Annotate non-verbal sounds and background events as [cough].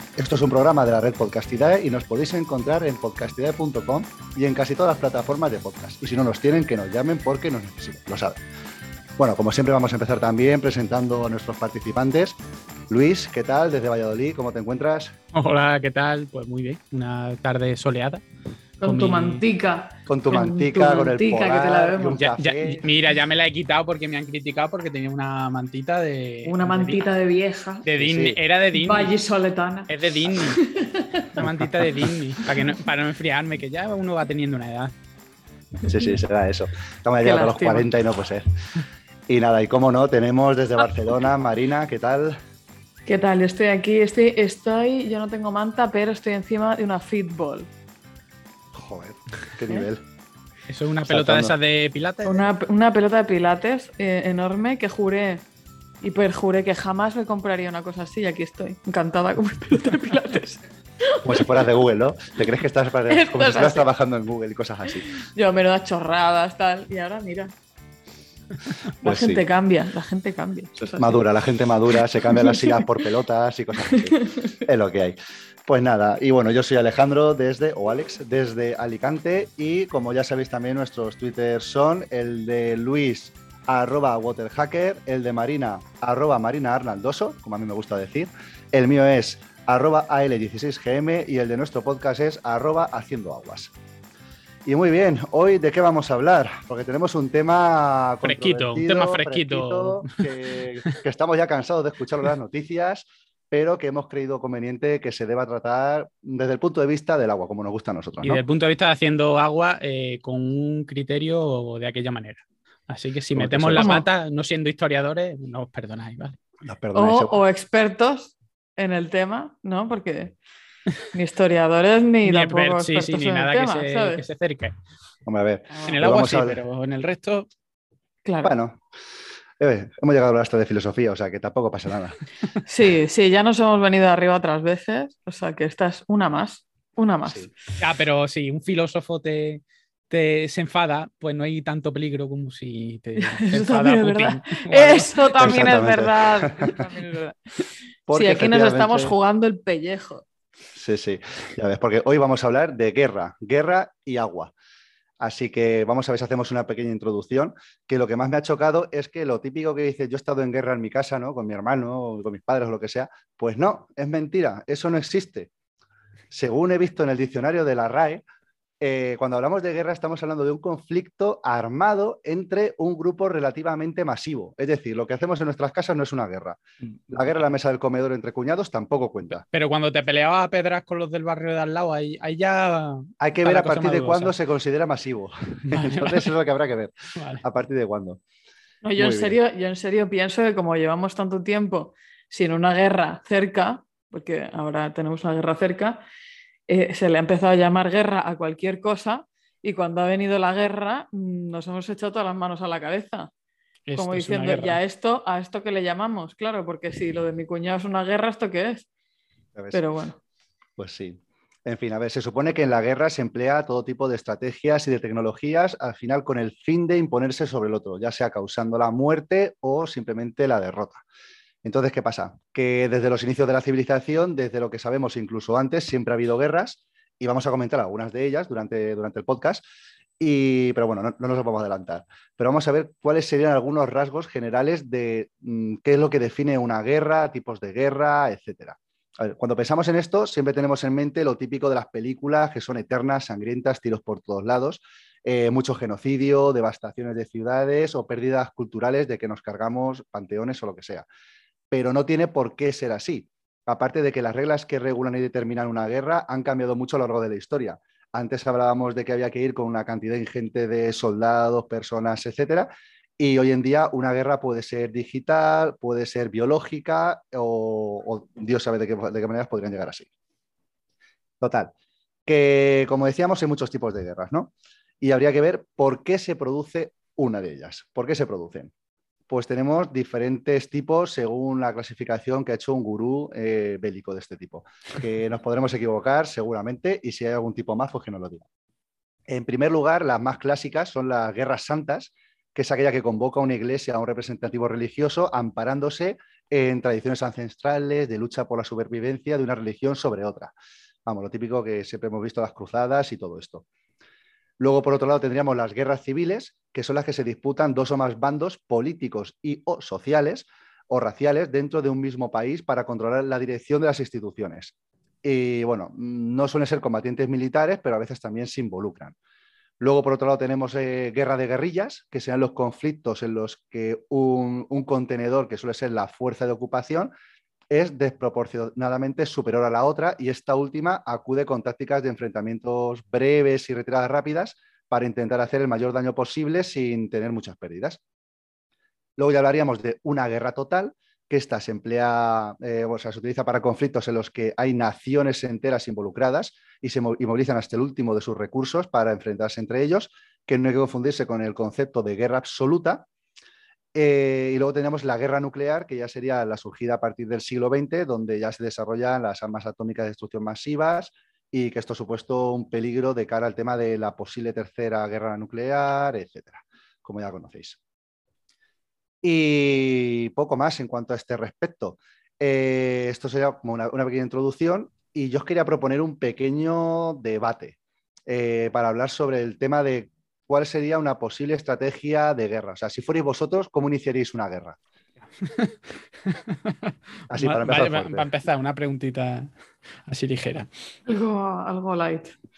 Esto es un programa de la red Podcastidae y nos podéis encontrar en podcastidae.com y en casi todas las plataformas de podcast. Y si no nos tienen, que nos llamen porque nos necesitan, lo saben. Bueno, como siempre vamos a empezar también presentando a nuestros participantes. Luis, ¿qué tal? Desde Valladolid, ¿cómo te encuentras? Hola, ¿qué tal? Pues muy bien, una tarde soleada. Con, tu mantica. Con tu mantica, con, el polar, que te la vemos. Ya, ya, mira, ya me la he quitado porque me han criticado porque tenía una mantita de. Una mantita de, vieja. De Disney. Sí. Era de Disney. Valle Soletana. Es de Disney. una mantita de Disney. [laughs] Para, que no, para no enfriarme, que ya uno va teniendo una edad. Sí, sí, será eso. Estamos llegando a los lástima. 40 y no puede ser. Y nada, y cómo no, tenemos desde Barcelona, Marina, ¿qué tal? ¿Qué tal? Estoy aquí, estoy, estoy, yo no tengo manta, pero estoy encima de una fitball. Joder, qué nivel. Eso es una pelota de esas de pilates. Una, una pelota de pilates eh, enorme que juré y perjuré que jamás me compraría una cosa así y aquí estoy, encantada con mi [laughs] pelota de pilates. Como si fueras de Google, ¿no? ¿Te crees que estás [laughs] para- como si trabajando en Google y cosas así? Yo me das chorradas, tal, y ahora mira. [laughs] La Pues sí. gente cambia, la gente cambia. Madura, la gente madura, se cambia las [laughs] sillas por pelotas y cosas así. Es lo que hay. Pues nada, y bueno, yo soy Alejandro desde, o Alex, desde Alicante, y como ya sabéis también nuestros twitters son el de Luis arroba waterhacker, el de Marina arroba Marina Arnaldoso, como a mí me gusta decir, el mío es arroba AL16GM y el de nuestro podcast es arroba haciendo aguas. Y muy bien, hoy de qué vamos a hablar, porque tenemos un tema Fresquito, un tema fresquito. que, que estamos ya cansados de escuchar las noticias, pero que hemos creído conveniente que se deba tratar desde el punto de vista del agua, como nos gusta a nosotros. Y desde el punto de vista de haciendo agua eh, con un criterio de aquella manera. Así que si Como que metemos la pata, no siendo historiadores, no os perdonáis, ¿vale? Nos perdonáis, O, o expertos en el tema, ¿no? Porque ni historiadores ni, Ni tampoco expert- sí, sí, ni en nada el que, se, se acerque. Hombre, a ver. En el agua vamos sí, a ver. pero en el resto. Claro. Bueno, eh, hemos llegado a hablar hasta de filosofía, o sea que tampoco pasa nada. [laughs] Sí, sí, ya nos hemos venido arriba otras veces, o sea que esta es una más, una más. Sí. Ah, pero si un filósofo te, te se enfada, pues no hay tanto peligro como si te, [laughs] te Eso enfada también es Putin. verdad. [laughs] Eso también es verdad. eso también es verdad. Porque Sí, aquí nos estamos jugando el pellejo. Sí, sí, ya ves, porque hoy vamos a hablar de guerra, guerra y agua. Así que vamos a ver si hacemos una pequeña introducción, que lo que más me ha chocado es que lo típico que dice, yo he estado en guerra en mi casa, ¿no? Con mi hermano, con mis padres o lo que sea, pues no, es mentira, eso no existe. Según he visto en el diccionario de la RAE, eh, cuando hablamos de guerra estamos hablando de un conflicto armado entre un grupo relativamente masivo. Es decir, lo que hacemos en nuestras casas no es una guerra. La guerra en la mesa del comedor entre cuñados tampoco cuenta. Pero cuando te peleabas a pedras con los del barrio de al lado, ahí, ahí ya. Hay que ver a partir de cuándo se considera masivo. [laughs] Vale, Entonces vale. eso es lo que habrá que ver. Vale. A partir de cuándo. No, yo, en bien. serio, yo en serio pienso que como llevamos tanto tiempo sin una guerra cerca, porque ahora tenemos una guerra cerca, eh, se le ha empezado a llamar guerra a cualquier cosa y cuando ha venido la guerra mm, nos hemos echado todas las manos a la cabeza. Esto como diciendo. ¿ya esto a esto que le llamamos? Claro, porque si lo de mi cuñado es una guerra, ¿esto qué es? Pero bueno, Pues sí. En fin, a ver, se supone que en la guerra se emplea todo tipo de estrategias y de tecnologías, al final con el fin de imponerse sobre el otro, ya sea causando la muerte o simplemente la derrota. Entonces, ¿qué pasa? Que desde los inicios de la civilización, desde lo que sabemos incluso antes, siempre ha habido guerras y vamos a comentar algunas de ellas durante, durante el podcast. Y, pero bueno, no, no nos vamos a adelantar. Pero vamos a ver cuáles serían algunos rasgos generales de mm, qué es lo que define una guerra, tipos de guerra, etcétera. Cuando pensamos en esto, siempre tenemos en mente lo típico de las películas que son eternas, sangrientas, tiros por todos lados, eh, mucho genocidio, devastaciones de ciudades o pérdidas culturales de que nos cargamos panteones o lo que sea. Pero no tiene por qué ser así. Aparte de que las reglas que regulan y determinan una guerra han cambiado mucho a lo largo de la historia. Antes hablábamos de que había que ir con una cantidad ingente de soldados, personas, etcétera, y hoy en día una guerra puede ser digital, puede ser biológica o, Dios sabe de qué, de qué maneras podrían llegar así. Total, que como decíamos hay muchos tipos de guerras, ¿no? Y habría que ver por qué se produce una de ellas. ¿Por qué se producen? Pues tenemos diferentes tipos según la clasificación que ha hecho un gurú eh, bélico de este tipo. Que [laughs] nos podremos equivocar seguramente y si hay algún tipo más, pues que nos lo diga. En primer lugar, las más clásicas son las guerras santas, que es aquella que convoca a una iglesia, a un representativo religioso, amparándose en tradiciones ancestrales de lucha por la supervivencia de una religión sobre otra. Vamos, lo típico que siempre hemos visto las cruzadas y todo esto. Luego, por otro lado, tendríamos las guerras civiles, que son las que se disputan dos o más bandos políticos y o sociales o raciales dentro de un mismo país para controlar la dirección de las instituciones. Y bueno, no suelen ser combatientes militares, pero a veces también se involucran. Luego, por otro lado, tenemos eh, guerra de guerrillas, que sean los conflictos en los que un, contenedor, que suele ser la fuerza de ocupación, es desproporcionadamente superior a la otra y esta última acude con tácticas de enfrentamientos breves y retiradas rápidas para intentar hacer el mayor daño posible sin tener muchas pérdidas. Luego ya hablaríamos de una guerra total, que esta se emplea, eh, o sea, se utiliza para conflictos en los que hay naciones enteras involucradas y se movilizan hasta el último de sus recursos para enfrentarse entre ellos, que no hay que confundirse con el concepto de guerra absoluta. Eh, y luego tenemos la guerra nuclear, que ya sería la surgida a partir del siglo XX, donde ya se desarrollan las armas atómicas de destrucción masivas y que esto ha supuesto un peligro de cara al tema de la posible tercera guerra nuclear, etcétera, como ya conocéis. Y poco más en cuanto a este respecto. Eh, esto sería como una, pequeña introducción y yo os quería proponer un pequeño debate eh, para hablar sobre el tema de cuál sería una posible estrategia de guerra. O sea, si fuerais vosotros, ¿cómo iniciaríais una guerra? [laughs] Así, para empezar. empezar, una preguntita así ligera. Algo, light.